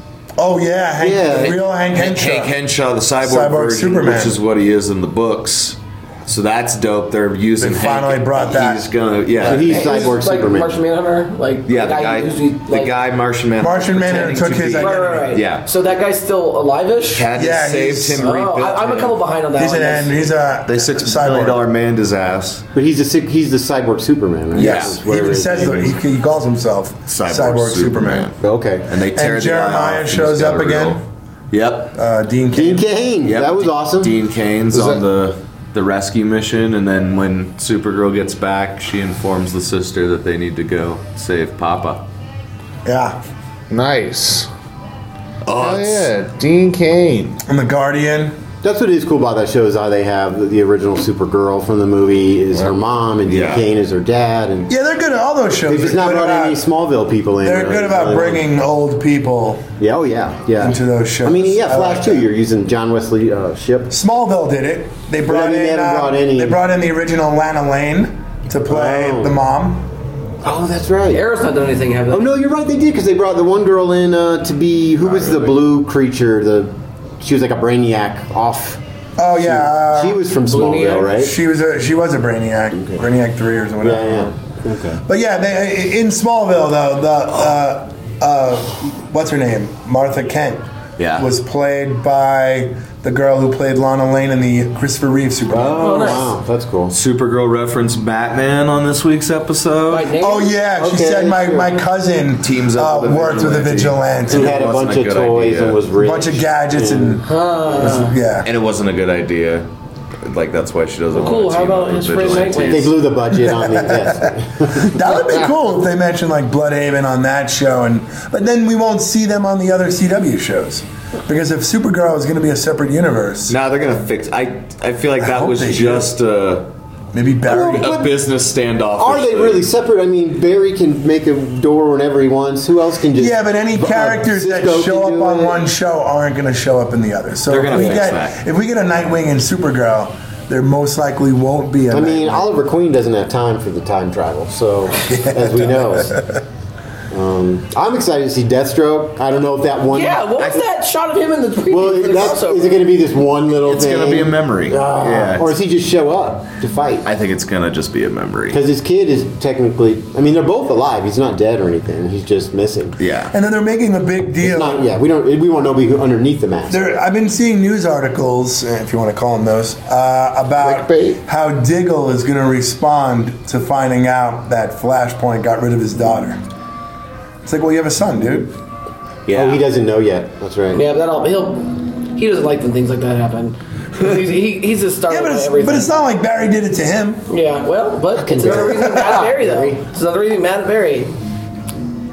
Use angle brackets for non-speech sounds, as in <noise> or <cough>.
Oh yeah, Hank, Yeah. real Hank Henshaw. Hank Henshaw, the cyborg, Cyborg version, Superman. which is what he is in the books. So that's dope. They're using. They Hank. finally brought that. He's gonna. Yeah. So he's He's cyborg like Superman. Martian Manhunter, like yeah. The guy. who's, like- the guy. Martian Manhunter. Martian Manhunter pretending took to his be- Right, right, right. Yeah. So that guy's still alive-ish. Cadmus Yeah, he's- saved him. Oh, rebuilt I, I'm a him. couple behind on that. He's one, an yes. he's a They six cyborg. million dollar manned his ass. But he's the sick- he's the cyborg Superman. Right? Yes. That's He whatever even his says name that is. he, he calls himself Cyborg, Superman. Okay. And they tear And the eye off Jeremiah and shows he's got up a real- again. Yep. Uh, Dean Dean Cain. Kane. Yep, That was D- awesome. Dean Kane's Was on that- the the rescue mission, and then when Supergirl gets back, she informs the sister that they need to go save Papa. Yeah. Nice. Oh, Oh it's- yeah, Dean Kane. And the Guardian. That's what is cool about that show is how they have the- the original Supergirl from the movie is her mom and Dean Yeah. Kane is her dad and Yeah, they're good. at All those shows. they've just are not good brought about, any Smallville people in. They're right? good about Really. bringing old people. Yeah. Oh yeah. Yeah. into those shows. I mean, yeah, I Flash like too. that. You're using John Wesley uh, ship. Smallville did it. They I brought mean, they in. haven't uh, brought any- They brought in the original Lana Lane to play Oh. the mom. Oh, that's right. Arrow's not done anything, have they? Oh no, you're right. They did because they brought the one girl in uh, to be who was the blue creature. The she was like a brainiac off. Oh yeah, she, she was from Smallville, right? She was a she was a Brainiac, Brainiac three or something. Yeah, yeah. Okay. But yeah, they, in Smallville though, the uh, uh, what's her name, Martha Kent, Yeah. was played by the girl who played Lana Lane in the Christopher Reeve Superman. Oh, wow, that's cool. Supergirl referenced Batman on this week's episode. Oh yeah, she Okay, said my, sure. my cousin Teams uh, up with a worked with a vigilante. vigilante, Who had a Wasn't bunch a of good toys idea. and was rich. bunch of gadgets and yeah. and it wasn't a good idea. Like that's why she doesn't. Cool, Want to how team about up with his friend vigilantes. Nightwing? They blew the budget on the <laughs> yes. That would be cool if they mentioned like Bloodhaven on that show, and but then we won't see them on the other CW shows because if Supergirl is going to be a separate universe, Nah, they're gonna fix. I I feel like I that hope was they do. just a, maybe Barry. a business standoff. Are they really separate? I mean, Barry can make a door whenever he wants. Who else can just? Yeah, but any uh, characters that Cisco show can up do on it. one show aren't going to show up in the other. So They're if gonna we fix get that. if we get a Nightwing and Supergirl, there most likely won't be a I mean, Nightwing. Oliver Queen doesn't have time for the time <laughs> travel, so as we know. Um, I'm excited to see Deathstroke. I don't know if that one. Yeah, what was that shot of him in the preview? Well, for the that's, crossover? is it going to be this one little It's thing? gonna be a memory. Ah, yeah. Or does he just show up to fight? I think it's gonna just be a memory. Because his kid is technically. I mean, they're both alive. He's not dead or anything. He's just missing. Yeah. and then they're making a big deal. Not, yeah, we don't. We won't know who underneath the mask. There, I've been seeing news articles, eh, if you want to call them those, uh, about Clickbait. how Diggle is going to respond to finding out that Flashpoint got rid of his daughter. It's like, well, you have a son, dude. Oh, he doesn't know yet. That's right. Yeah, that'll he'll he doesn't like when things like that happen. 'Cause He's, he, he's a star. Yeah, but about it's, everything. but it's not like Barry did it to him. Yeah, well, but it's another reason mad at Barry though. It's another reason mad at Barry.